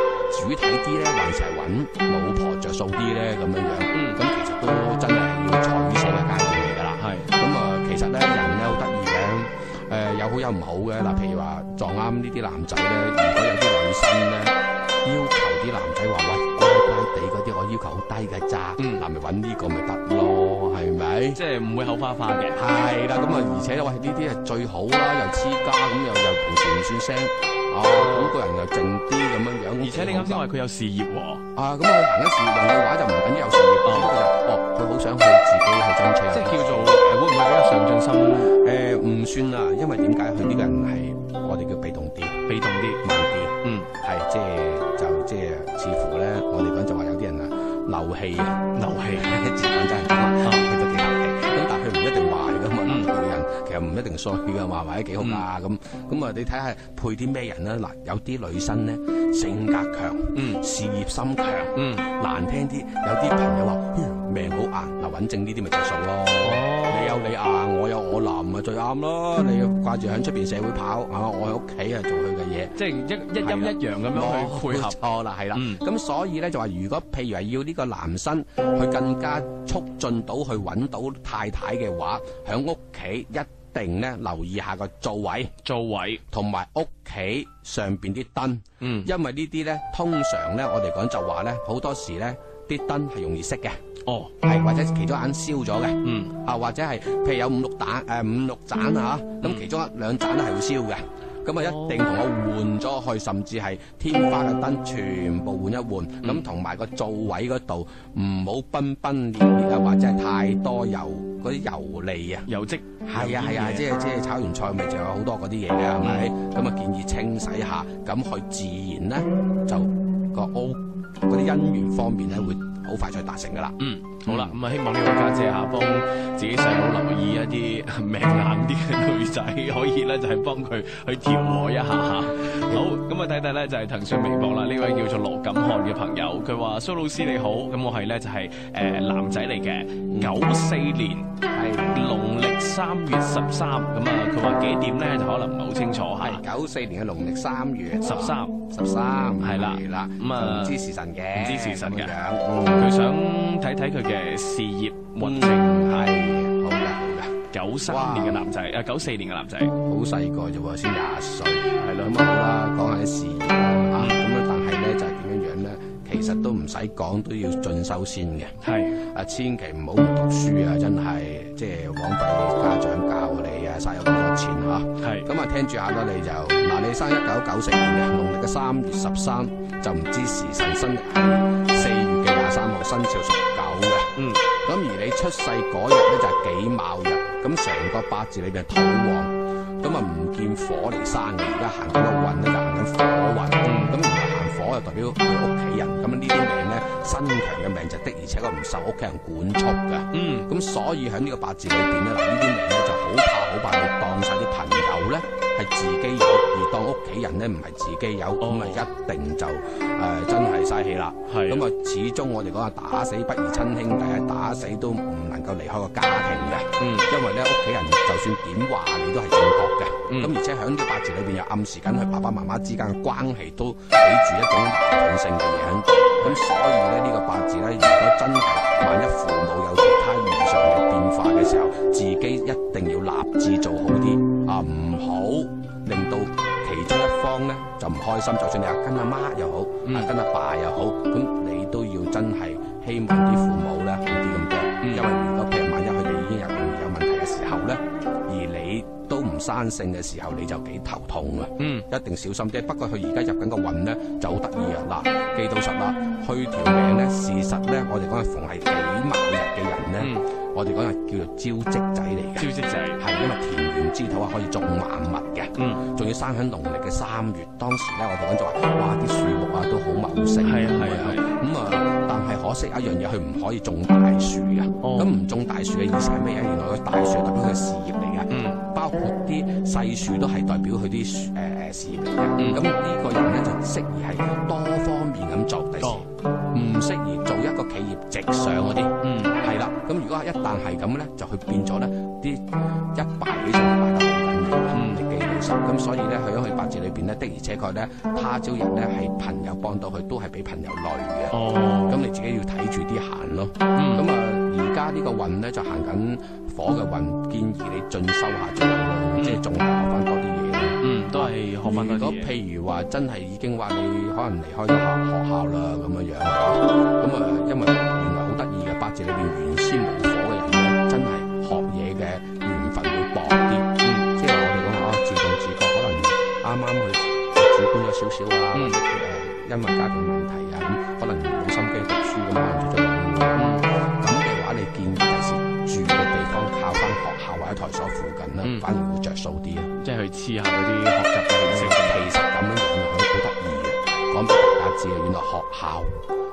主體啲咧，還是係揾老婆着數啲咧？咁樣樣，嗯，咁其實都真係要取捨嘅階段嚟㗎啦。係，咁啊，其實咧人咧好得意嘅，誒、有好有唔好嘅。嗱，譬如話撞啱呢啲男仔咧，如果有啲女生咧要求啲男仔話喂乖乖地嗰啲，我要求好低嘅咋，嗯嗱咪揾呢個咪得咯，係咪？即係唔會口花花嘅，係啦，咁啊，而且喂呢啲係最好啦，又黐家咁又又平時唔算聲，哦，咁個人又靜啲咁樣樣。而且你啱先話佢有事業喎，啊，咁我行緊事業運嘅話就唔緊要有事業，哦只不過就哦，佢好想去自己去爭取放心诶，唔算啦，因為點解佢呢個人係我哋叫被動啲、被動啲。慢啲，嗯，係即係就即係似乎咧，我哋講就話有啲人啊漏氣啊，流 氣。自講真係咁啊，佢都幾漏氣。咁但係佢唔一定壞噶嘛，嗯個人其實唔一定衰噶啊嘛，或者幾好噶咁。咁啊，你睇下配啲咩人啦？嗱，有啲女生咧性格強，嗯事業心強，嗯，難聽啲有啲朋友話，嗯哼命好硬，嗱穩正呢啲咪着數咯。哦你有你硬，我有我男咪最啱啦！你嗯掛住喺出邊社會跑，係嘛？我喺屋企啊做佢嘅嘢，即係一一啊陰一陽咁樣去配合。錯啦，係啦。嗯咁、所以咧就話，如果譬如係要呢個男生去更加促進到去揾到太太嘅話，喺屋企一定咧留意下個座位做位，同埋屋企上邊啲燈，嗯，因為呢啲咧通常咧我哋講就話咧好多時咧啲燈係容易熄嘅，哦，係或者其中一眼燒咗嘅。嗯，啊，或者係譬如有五六盞誒、五六盞啊，咁、其中一兩盞咧係會燒嘅。咁啊，一定同我換咗去，甚至係天花嘅燈全部換一換。咁同埋個座位嗰度唔好崩崩裂裂啊，或者係太多油嗰啲油膩啊。有職係啊係啊，即係即係炒完菜咪仲有好多嗰啲嘢嘅，係咪？咁啊建議清洗下，咁佢自然咧就個屋嗰啲姻緣方面咧會好快脆達成噶啦。嗯，好啦，咁啊，希望呢位家姐吓幫自己細佬留意一啲命硬啲嘅女仔，可以咧就係幫佢去調和一下 吓。好，咁啊睇睇咧就係騰訊微博啦，呢位叫做羅錦漢嘅朋友，佢話蘇老師你好，咁我係咧就係誒男仔嚟嘅，九四年。係農曆三月十三咁啊，佢話幾點咧就可能唔係好清楚係嚇。九四年嘅農曆三月啊十三，十三係啦係啦，咁啊唔知時辰唔嘅，知時辰嘅咁樣嗯佢想睇睇佢嘅事業運程係係好嘅，好九三年嘅男仔，誒九四年嘅男仔，嘅，好細個啫喎，先廿歲，係啦，咁啊好啦，講下啲事業啦嗯嚇，咁啊但係咧就係點樣樣咧，其實都唔使講都要進修先嘅，係啊千祈唔好唔讀書啊，真係即係枉費你家長教你啊，嘥咗咁多錢嚇。係咁啊，聽住下啦，你就嗱，你生一九九四年嘅，農曆嘅三月十三，就唔知時辰，新曆係四月嘅廿三號，生肖屬狗嘅。嗯。咁而你出世嗰日咧就係己卯日，咁成個八字裏邊係土旺，咁啊唔見火嚟生嘅，而家行緊個運咧就行緊火運，咁原來行火就代表佢屋企人，咁啊呢啲命咧身強嘅命就的而且確唔受屋企人管束嘅。嗯咁所以喺呢個八字裏邊咧，嗱呢啲命咧就好怕好怕你當晒啲朋友咧係自己有，而當屋企人咧唔係自己有，咁啊、一定就誒、呃真係嘥氣啦。係咁啊，始終我哋講啊，打死不如親兄弟啊，打死都唔能夠離開個家庭嘅。嗯因為咧屋企人就算點話你都係正確嘅，嗯咁、而且喺呢八字裏邊又暗示緊佢爸爸媽媽之間嘅關係都俾住一種矛盾性嘅嘢喺度，咁所以咧呢、呢個八字咧，如果真係萬一父母有其他異常嘅變化嘅時候，自己一定要立志做好啲啊，唔好令到其中一方咧就唔開心，就算你係跟阿媽又好，嗯啊跟阿爸又好，咁你都要真係希望啲父母咧好啲咁多。嗯因為如果譬如萬一佢哋已經有有問題嘅時候咧，而你都唔生性嘅時候，你就幾頭痛啊！嗯一定小心啲。不過佢而家入緊個運咧就好得意啊！嗱，記到實啦，佢條命咧，事實咧，我哋講係逢係己卯日嘅人咧，嗯，我哋講係叫做招積仔嚟嘅招，積仔，係因為田園之土啊可以種萬物嘅。嗯仲要生喺農曆嘅三月，當時咧我哋講就話，哇啲樹木啊都好茂盛係啊咁係啊樣係啊咁啊，但係可惜一樣嘢，佢唔可以種大樹嘅。哦咁唔、種大樹嘅意思係咩啊？原來佢大樹係代表佢嘅事業嚟嘅，嗯包括啲細樹都係代表佢啲誒誒事業嚟嘅。咁呢、個人咧就適宜係多方面咁做，第時哦唔適宜做一個企業直上嗰啲。嗯係啦，咁如果一旦係咁咧，就佢變咗咧啲一敗起上嚟敗得好緊要啦，嗯你記住實。咁所以咧，佢喺佢八字裏邊咧，的而且確咧，他朝人咧係朋友幫到佢，都係俾朋友累嘅。哦咁你自己要睇住啲行咯。咁嗯啊，而家呢個運咧就行緊火嘅運，建議你進修下最好咯，即係仲學翻多啲嘢咯。嗯，都係學翻多如啲果嘢。譬如話真係已經話你可能離開咗學學校啦咁樣樣嚇，咁啊因為原來好得意嘅八字裏邊原先無火嘅人咧，真係學嘢嘅緣分會薄啲，嗯即係我哋講下啊自動自覺可能啱啱去主觀咗少少啊，嗯誒、因為家庭問題啊咁，可能冇心機讀書咁可能做咗兩年。嗯咁嘅話，你建議第時住嘅地方靠翻學校或喺台所附近啦，嗯反而會着數啲啊。即係去黐下嗰啲學習嘅氣息其實咁樣。咁樣樣好好得意嘅，講俾大家知啊！原來學校